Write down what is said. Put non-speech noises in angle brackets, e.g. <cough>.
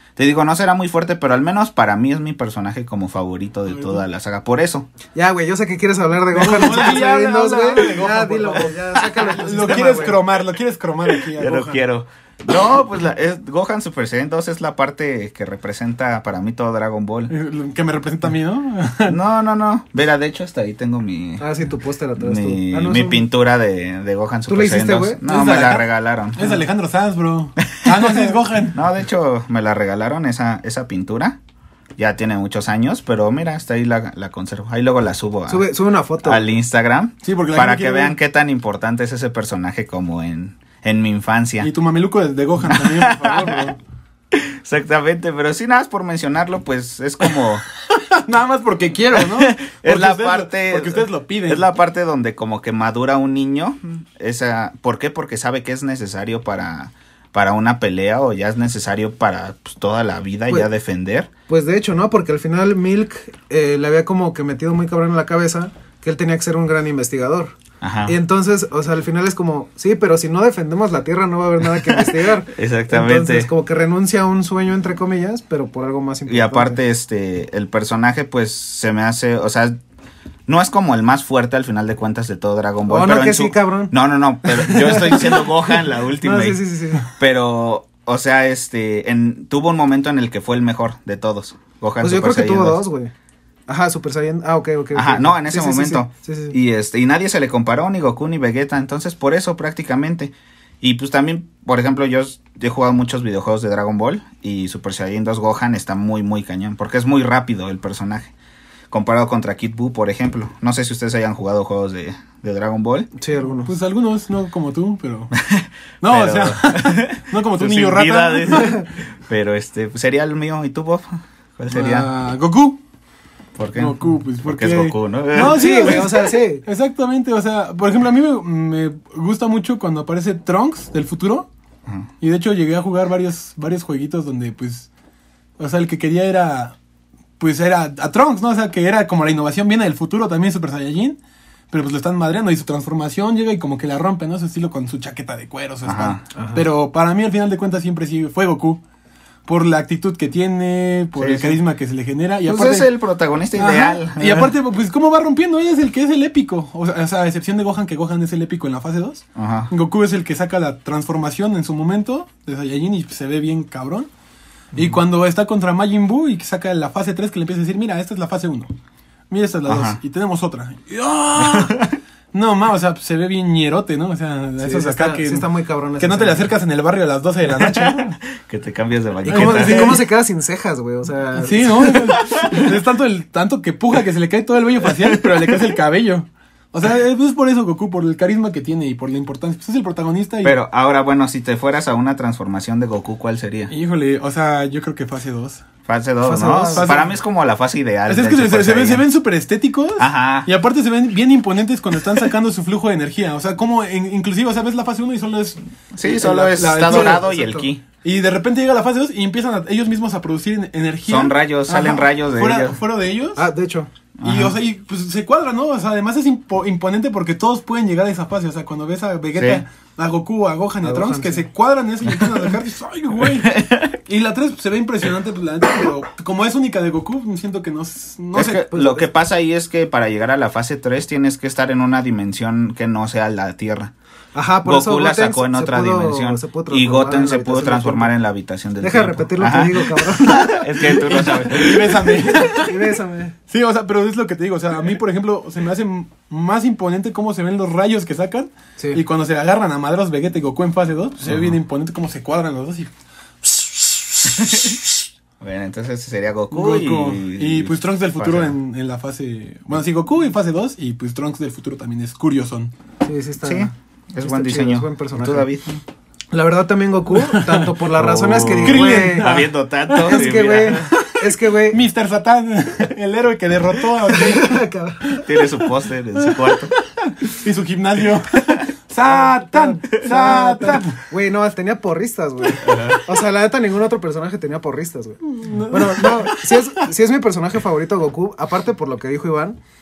Te digo, no será muy fuerte, pero al menos para mí es mi personaje como favorito de toda la saga. Por eso, Ya, güey, yo sé que quieres hablar de Gohan. <laughs> no, sí, ya, ya, habla, habla, habla de ya, Gohan, por dilo, favor. güey, <laughs> ya, sácalo. de tu Ah, lo sistema, quieres güey. cromar, lo quieres cromar <laughs> aquí. a Ya lo Gohan. quiero. No, pues la, es- Gohan Super Saiyan 2 es la parte que representa para mí todo Dragon <laughs> Ball. Eh, Que me representa a <laughs> mí, ¿no? No, no, no. Verá, de hecho, hasta ahí tengo mi, Ah, sí, tu póster atrás. mi, tú. Ah, no, mi es un- pintura de, de Gohan Super la Saiyan hiciste, 2. güey? No, ¿Es me de la acá? regalaron. <laughs> Es Alejandro Sanz, bro. Ah, no, sí, es Gohan. No, de hecho, me la regalaron esa, esa pintura. ya tiene muchos años, pero mira, hasta ahí la, la conservo. Ahí luego la subo a- Sube, sube una foto. al Instagram Sí, porque la para que gente quiere vean ver. qué tan importante es ese personaje como en, en mi infancia. Y tu mameluco de, de Gohan también, por favor, <laughs> bro. Exactamente, pero sí, nada más por mencionarlo, pues es <laughs> como... Nada más porque quiero, <laughs> ¿no? es Porque la ustedes lo- parte... porque ustedes lo piden. Es la parte donde como que madura un niño. Esa, ¿Por qué? Porque sabe que es necesario para, para una pelea o ya es necesario para pues, toda la vida Pues- ya defender. Pues de hecho, ¿no? Porque al final Milk eh, le había como que metido muy cabrón en la cabeza que él tenía que ser un gran investigador. Ajá. Y entonces, o sea, al final es como, sí, pero si no defendemos la Tierra no va a haber nada que investigar. <laughs> Exactamente. Entonces, como que renuncia a un sueño, entre comillas, pero por algo más importante. Y aparte, este, el personaje, pues, se me hace, o sea, no es como el más fuerte al final de cuentas de todo Dragon Ball. Oh, no, pero en que sí, cabrón. No, no, no, pero yo estoy <laughs> diciendo Gohan, la última. No, Ah, sí, sí, sí, sí. Pero, o sea, este, en, tuvo un momento en el que fue el mejor de todos. Gohan Pues yo Super creo que Saiyan tuvo 2. dos, güey. Ajá, Super Saiyan. Ah, ok, ok. Ajá, ok. no, en ese Sí, sí, sí, momento. Sí, sí, sí. Y este, y nadie se le comparó, ni Goku ni Vegeta, entonces por eso prácticamente. Y pues también, por ejemplo, yo, s- yo he jugado muchos videojuegos de Dragon Ball y Super Saiyan 2 Gohan está muy, muy cañón, porque es muy rápido el personaje. Comparado contra Kid Buu, por ejemplo. No sé si ustedes hayan jugado juegos de, de Dragon Ball. Sí, algunos. Pues algunos, no como tú, <laughs> pero. Pero- No, <laughs> o sea, <laughs> no como tú, Sin niño vida rata. <laughs> de- <laughs> Pero este, pues, sería el mío. ¿Y tú, Bob? ¿Cuál sería? Ah, Goku. ¿Por qué? Goku, pues, porque porque- es Goku, ¿no? <laughs> No, sí, Ah, sí, güey, güey. o <laughs> sea, sí. Exactamente, o sea, por ejemplo, a mí me, me gusta mucho cuando aparece Trunks del futuro. Ajá. Y de hecho llegué a jugar varios, varios jueguitos donde, pues, o sea, el que quería era, pues, era a Trunks, ¿no? O sea, que era como la innovación viene del futuro también, Super Saiyajin. Pero pues lo están madreando y su transformación llega y como que la rompe, ¿no? Su estilo con su chaqueta de cuero, su Ajá, espada. Pero para mí al final de cuentas siempre sí fue Goku. Por la actitud que tiene, por Sí, el sí. carisma que se le genera. Y Pues aparte, es el protagonista Este Ajá. ideal. Y aparte, pues, ¿cómo va rompiendo? Él es el que es el épico. O sea, o sea, a excepción de Gohan, que Gohan es el épico en la fase 2. Ajá. Goku es el que saca la transformación en su momento de Saiyajin y pues, se ve bien cabrón. Y cuando está contra Majin Buu y que saca la fase 3 que le empieza a decir, mira, esta es la fase 1. Mira, esta es la 2. Ajá. Y tenemos otra. Y, <laughs> ¡ah! no, ma, o sea, se ve bien ñerote, ¿no? O sea, Sí, esos sí acá está, que, sí está muy cabrón. que esa no te le escena. acercas en el barrio a las 12 de la noche. <laughs> ¿no? Que te cambias de ¿Y baño. cómo, ¿Qué y tal? cómo se queda sin cejas, güey? O sea, Sí, ¿no? Es tanto, el, tanto que puja que se le cae todo el vello facial, pero le crece el cabello. O sea, es es por eso Goku, por el carisma que tiene y por la importancia. Pues es el protagonista y... Pero ahora, bueno, si te fueras a una transformación de Goku, ¿cuál sería? Híjole, o sea, yo creo que fase 2. Fase 2, Fase ¿no? dos. Para Fase- mí es como la fase ideal. Es, es Ah, del que se, Super se ven, se Saiyan. ven súper estéticos. Ajá. Y aparte se ven bien imponentes cuando están sacando su flujo de energía. O sea, como en- inclusive, o sea, ves la fase 1 y solo es... Sí, solo la- es, la- está sí, dorado y el exacto. ki. Y de repente llega la fase 2 y empiezan a- ellos mismos a producir en- energía. Son rayos, salen rayos de fuera, ellos. Fuera de ellos. Ah, de hecho. Y, o sea, y, pues se cuadra, ¿no? O sea, además es impo- imponente porque todos pueden llegar a esa fase. O sea, cuando ves a Vegeta, Sí. a Goku, a Gohan y a, A Trunks, Gohan, que sí. se cuadran eso y empiezan a dejar, dices, ¡ay, güey! Y la 3 se ve impresionante, pues la neta, pero como es única de Goku, siento que no, s- no Es sé. <laughs> que pues, lo que pasa ahí es que para llegar a la fase 3 tienes que estar en una dimensión que no sea la Tierra. Ajá, Ah, por eso Goku la Goten sacó en se otra pudo- dimensión. se pudo y transformar en Goten la se pudo habitación transformar del en la habitación del Deja de tiempo. repetir lo Ajá. que digo, <laughs> <laughs> cabrón. Es que tú no sabes. Bésame. y bésame. Sí, o sea, pero es lo que te digo. O sea, a mí, por ejemplo, se me hace m- más imponente cómo se ven los rayos que sacan. Sí. Y cuando se agarran a madras Vegeta y Goku en fase 2, pues, se ve Ajá. bien imponente cómo se cuadran los dos y Bueno, entonces este sería Goku, Goku. y... Y, pues Trunks del futuro Fase- en, en la fase. Bueno, sí, Goku en fase 2. Y pues Trunks del futuro también es Curioson. Sí, sí está. Sí, es está buen chido, diseño. es buen personaje. ¿Tú, David? La verdad también Goku, tanto por las razones Oh. que dije, Krillin. güey, Habiendo tanto. Eh, <laughs> Es sí, que, mira, <laughs> güey, es que, güey, Mr. Satán, <laughs> el héroe que derrotó a <laughs> cabrón. Tiene su póster en su <laughs> cuarto. y su gimnasio. ¡Satán! <laughs> ¡Satán! Güey, no, tenía porristas, güey. O sea, la neta, ningún otro personaje tenía porristas, güey. Bueno, no, si es, sí es mi personaje favorito Goku, aparte por lo que dijo Iván,